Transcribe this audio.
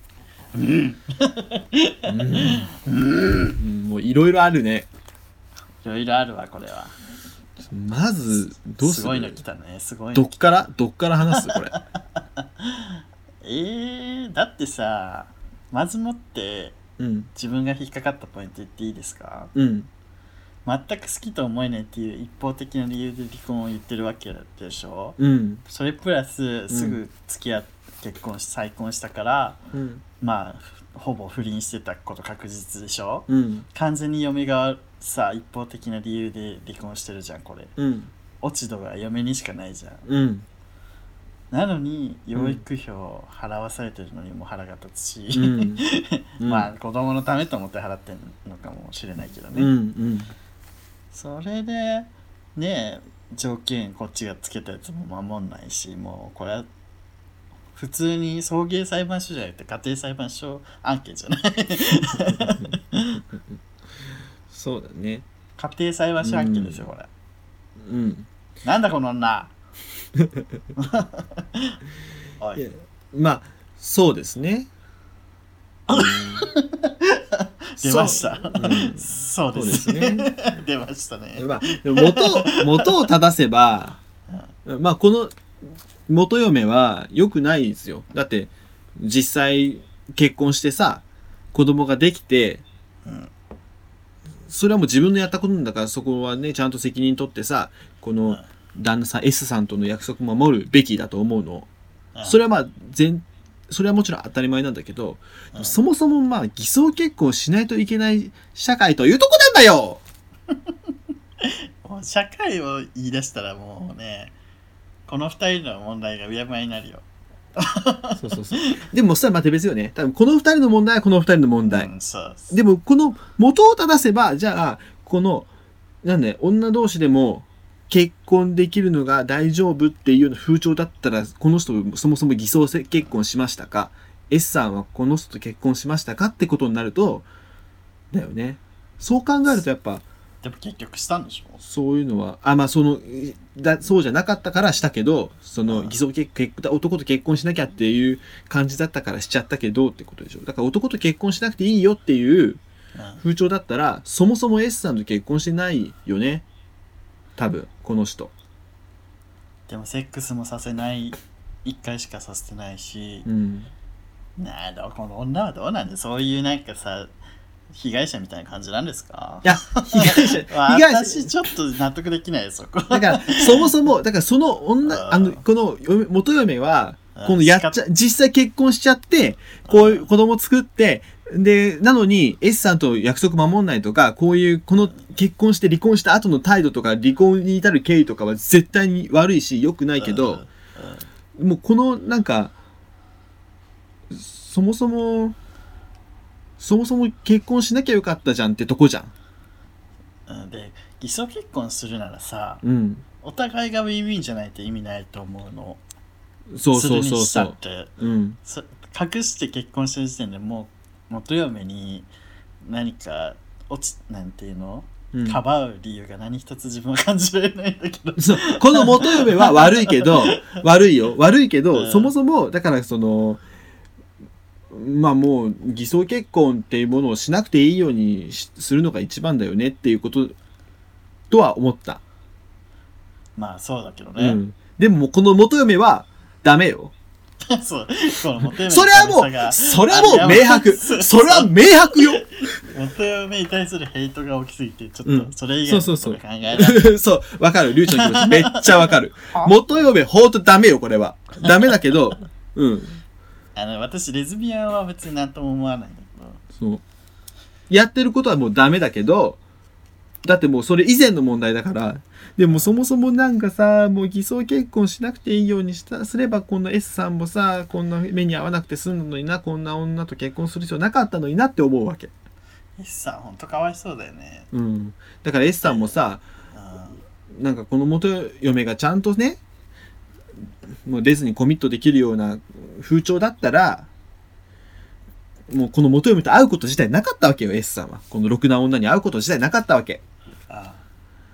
うんもういろいろあるねいろいろあるわ、これは。まずどうすするごいの来たね。すごいどのっ。からどっから話すこれ えー、だってさ、まずもってうん自分が引っかかったポイント言っていいですかうん全く好きと思えないっていう一方的な理由で離婚を言ってるわけでしょうんそれプラスすぐ付き合って結婚し再婚したからうんまあふほぼ不倫してたこと確実でしょうん完全に嫁がさ一方的な理由で離婚してるじゃんこれうん落ち度が嫁にしかないじゃんうんなのに養育費を払わされてるのにも腹が立つし、うんうん まあ子供のためと思って払ってるのかもしれないけどうね、んうんそれでねえ条件こっちがつけたやつも守んないしもうこれは普通に送迎裁判所じゃなくて家庭裁判所案件じゃない そうだね家庭裁判所案件ですよこれ、うんなんだこ の女おいやいまあそうですね出ましたそううん そそうでうですすねね 出ましたねまあでも元を元を正せばまあこの元嫁は良くないですよだって実際結婚してさ子供ができてうんそれはもう自分のやったことなんだからそこはねちゃんと責任取ってさこの旦那さん S さんとの約束守るべきだと思うのうんそれはまあ全それはもちろん当たり前なんだけど、うんそもそもまあ偽装結婚しないといけない社会というとこなんだよもう社会を言い出したらもうねこの二人の問題がうやむやになるよ、そうそうそうでもそれはまた別よね多分この二人の問題はこの二人の問題、うん、そうでもこの元を正せばじゃあこのなんだよ女同士でも結婚できるのが大丈夫っていうような風潮だったらこの人そもそも偽装結婚しましたか S さんはこの人と結婚しましたかってことになるとだよねそう考えるとやっぱでも結局したんでしょそういうのはあまあそのいだそうじゃなかったからしたけどそのうん偽装結結男と結婚しなきゃっていう感じだったからしちゃったけどってことでしょだから男と結婚しなくていいよっていううん風潮だったらそもそも S さんと結婚してないよね多分この人でもセックスもさせない一回しかさせてないしう、んなあどこの女はどうなんでそういうなんかさ被害者みたいな感じなんですかいや 被害者被害私者ちょっと納得できないよそこだからそもそもだからそのあ女ーあのこの嫁元嫁はうんこのやっちゃ実際結婚しちゃってこういう子供作ってでなのに S さんと約束守んないとかこういうこの結婚して離婚した後の態度とか離婚に至る経緯とかは絶対に悪いし良くないけど、もうこのなんかそもそもそもそも結婚しなきゃよかったじゃんってとこじゃん。うんうんで偽装結婚するならさうん。お互いがウィンウィンじゃないと意味ないと思うのそうそうそうするそにしたうっ。てうん。そ隠して結婚してる時点でもう元嫁に何か落ちなんていうの、うん、かばう理由が何一つ自分は感じられないんだけど そうこの元嫁は悪いけど悪いよ悪いけど、うんそもそもだからそのまあもう偽装結婚っていうものをしなくていいようにしするのが一番だよねっていうこととは思った、まあそうだけどうね、ん、でももうこの元嫁はダメよそう。このモテ嫁それはものう、さそれはもう明白。 そうそれは明白よ。モテ嫁に対するヘイトが大きすぎて、ちょうっんとそれ以外のそうこそとう考そうえられない。そう、わかる。リュウちゃんの気持ちめっちゃわかる。元嫁ほんとダメよ、これは。ダメだけど、うん。あの、私、レズビアンは別になんとも思わないんだそう。やってることはもうダメだけど、だってもうそれ以前の問題だから、でもそもそもなんかさ、もう偽装結婚しなくていいようにした、すればこんな S さんもさ、こんな目に遭わなくて済むのにな、こんな女と結婚する必要なかったのになって思うわけ。けど。S さん、ほんとかわいそうだよね。うん。だから S さんもさ、うんなんかこの元嫁がちゃんとねもうレズにコミットできるような風潮だったらもうこの元嫁と会うこと自体なかったわけよ S さんはこのろくな女に会うこと自体なかったわけあ